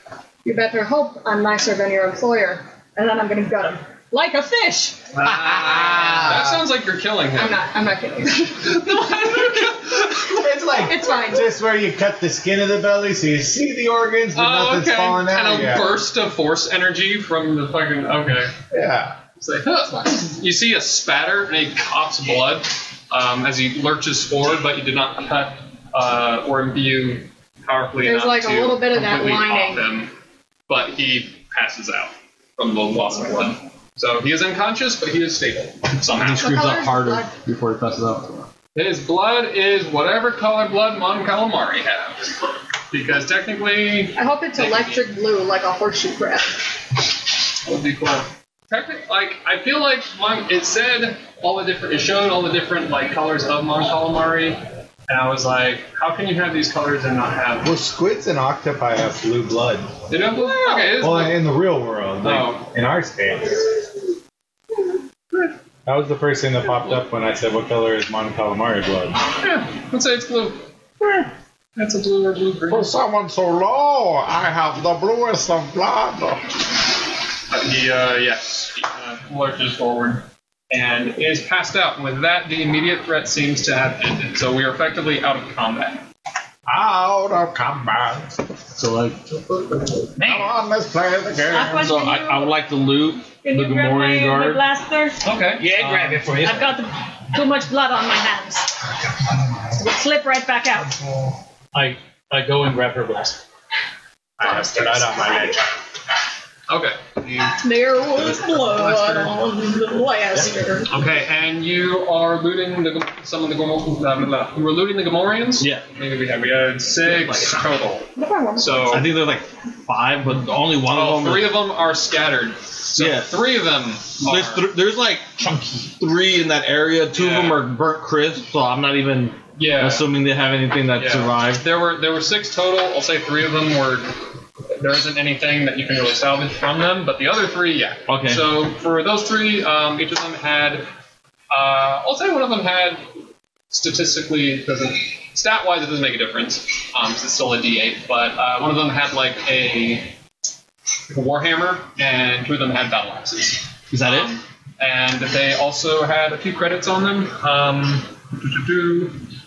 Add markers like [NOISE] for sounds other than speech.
"You better hope I'm nicer than your employer." And then I'm gonna gut him like a fish. That sounds like you're killing him. I'm [LAUGHS] not. I'm not kidding. It's like It's fine. just where you cut the skin of the belly so you see the organs but Oh, nothing's okay. falling out And a yet. burst of force energy from the fucking. Okay. Yeah. It's like, huh. You see a spatter and he coughs blood um, as he lurches forward, but you did not cut uh, or imbue powerfully There's enough like a to little bit of that completely off lining. him. But he passes out from the loss of blood. So he is unconscious, but he is stable And he somehow. screams color up is harder blood? before he passes out. His blood is whatever color blood Mon Calamari has. Because technically, I hope it's electric blue, like a horseshoe crab. that would be cool. Technically, like I feel like Mon, it said all the different, it showed all the different like colors of Mon Calamari, And I was like, how can you have these colors and not have. Well, squids and octopi have blue blood. They don't look. Okay, it is. Well, in the real world, like Oh. in our space. That was the first thing that popped up when I said, "What color is Mon Calamari blood?" yeah, let's say it's blue. That's a blue or blue green. someone so low, I have the bluest of blood. He, uh, yes, he uh, lurches forward and is passed out. With that, the immediate threat seems to have ended, so we are effectively out of combat. Out of combat. So like, Come on, let's play the game. So I, I would like to loot the Can you grab Gamorrean my, my guard. blaster? Okay. Yeah, grab it for you. I've got the, too much blood on my hands. It'll slip right back out. I I go and grab her blast. I have to put it on my leg. Okay. There was blood on the blaster. Okay, and you are looting the, Gom- some of the Gomorians. Blah, blah, blah. You were looting the Gomorians? Yeah. Maybe we had, we had six total. So, I think they're like five, but only one well, of them. Oh, three of them are scattered. So Yeah. Three of them are. There's th- there's like three in that area. Two Yeah. of them are burnt crisp, so I'm not even yeah. assuming they have anything that Yeah. survived. There were there were six total. I'll say three of them were. There isn't anything that you can really salvage from them, but the other three, yeah. Okay. So for those three, um, each of them had. Uh, I'll say one of them had. Statistically, it doesn't stat wise, it doesn't make a difference. Um, 'cause it's still a D8, but uh, one of them had like a, like a warhammer, and two of them had battle axes Um, Is that it? and they also had a few credits on them. Um, do-do-do.